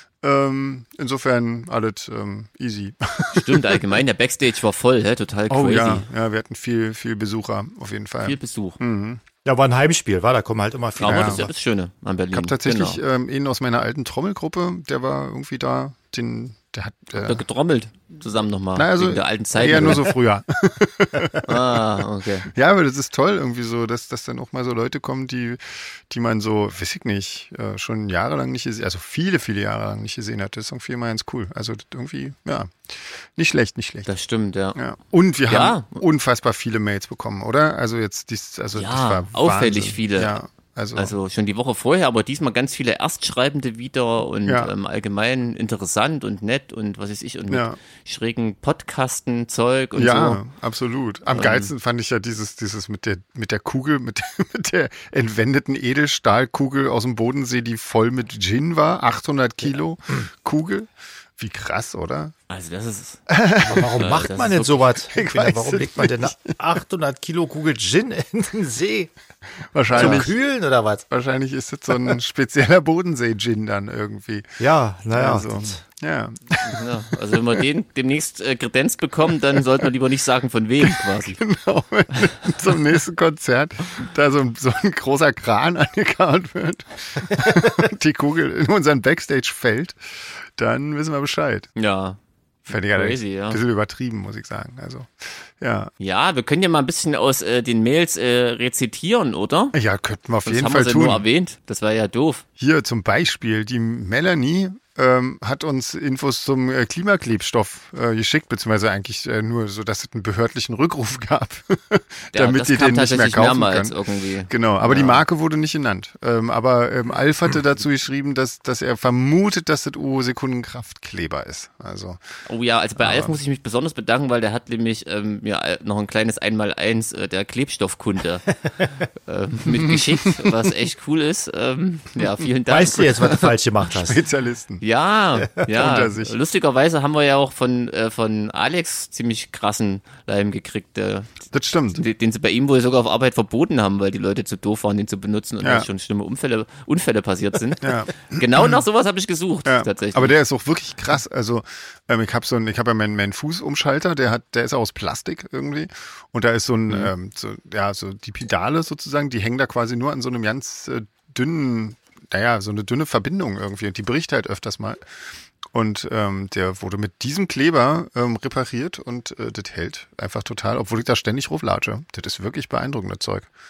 Ähm, insofern alles ähm, easy. Stimmt, allgemein, der Backstage war voll, hä? total Oh crazy. ja, Hm. ja, wir hatten viel, viel Besucher auf jeden Fall. Viel Besuch. Ja, war ein Heimspiel, war. Da kommen halt immer viele. Aber Ja. das ist ja das Schöne an Berlin. Ich habe tatsächlich Genau. ähm, einen aus meiner alten Trommelgruppe, der war irgendwie da, den, der hat, Da äh, getrommelt zusammen nochmal. na, also, wegen der alten Zeit. ja nur so früher. Ah, okay. ja, aber das ist toll irgendwie so, dass, dass dann auch mal so Leute kommen, die, die man so, weiß ich nicht, äh, schon jahrelang nicht gesehen, also viele, viele Jahre lang nicht gesehen hat. Das ist irgendwie mal ganz cool. Also das irgendwie, ja, nicht schlecht, nicht schlecht. Das stimmt, ja. Ja. Und wir Ja. haben unfassbar viele Mails bekommen, oder? Also jetzt, dies, also Ja, das war auffällig Wahnsinn. viele. Ja, also, Also schon die Woche vorher, aber diesmal ganz viele Erstschreibende wieder und Ja. ähm, allgemein interessant und nett und was weiß ich und Ja. mit schrägen Podcasten-Zeug und Ja, so. absolut. Am geilsten fand ich ja dieses, dieses mit der, mit der Kugel, mit, der- mit der entwendeten Edelstahlkugel aus dem Bodensee, die voll mit Gin war. 800 Kilo Kugel. Wie krass, oder? Also das ist, Aber warum macht das man ist denn sowas? Ich bin weiß ja, warum es legt man denn eine 800 Kilo Kugel Gin in den See? Zum Wahrscheinlich, Kühlen oder was? wahrscheinlich ist das so ein spezieller Bodensee-Gin dann irgendwie. Ja, naja. also, ja. ja, also wenn wir den demnächst äh, Kredenz bekommen, dann sollten wir lieber nicht sagen von wem quasi. Genau, wenn zum nächsten Konzert da so ein, so ein großer Kran angekarrt wird und die Kugel in unseren Backstage fällt, dann wissen wir Bescheid. Ja. Fände ich allerdings Crazy, ja. ein bisschen übertrieben, muss ich sagen. Also, ja. Ja, wir können ja mal ein bisschen aus äh, den Mails äh, rezitieren, oder? Ja, könnten wir auf Sonst jeden haben wir Fall es ja nur tun. erwähnt. Das war ja doof. Hier zum Beispiel, die Melanie ähm, hat uns Infos zum äh, Klimaklebstoff äh, geschickt, beziehungsweise eigentlich äh, nur so, dass es einen behördlichen Rückruf gab, Ja, damit das sie kam den nicht mehr tatsächlich kaufen mehrmals können. irgendwie. Genau, aber die Marke wurde nicht genannt. Ähm, aber ähm, Alf hatte dazu geschrieben, dass, dass er vermutet, dass das UO-Sekundenkraftkleber ist. Also, Oh ja, also bei Alf muss ich mich besonders bedanken, weil der hat nämlich ähm, mir äh, noch ein kleines Einmaleins äh, der Klebstoffkunde äh, mitgeschickt, was echt cool ist. Ähm, ja, vielen Dank. Weißt du jetzt, was du falsch gemacht hast? Spezialisten. Ja, ja. Unter sich. Lustigerweise haben wir ja auch von, äh, von Alex ziemlich krassen Leim gekriegt, der, Das stimmt. den, den sie bei ihm wohl sogar auf Arbeit verboten haben, weil die Leute zu doof waren, den zu benutzen und Ja. da schon schlimme Unfälle, Unfälle passiert sind. Genau nach sowas habe ich gesucht, Ja, tatsächlich. aber der ist auch wirklich krass. Also ähm, ich habe so ein, ich habe ja meinen, meinen Fußumschalter, der hat, der ist aus Plastik irgendwie und da ist so ein, ähm, so, ja, so die Pedale sozusagen, die hängen da quasi nur an so einem ganz äh, dünnen, naja, so eine dünne Verbindung irgendwie und die bricht halt öfters mal. Und ähm, der wurde mit diesem Kleber ähm, repariert und äh, das hält einfach total, obwohl ich da ständig rumlatsche. Das ist wirklich beeindruckendes Zeug.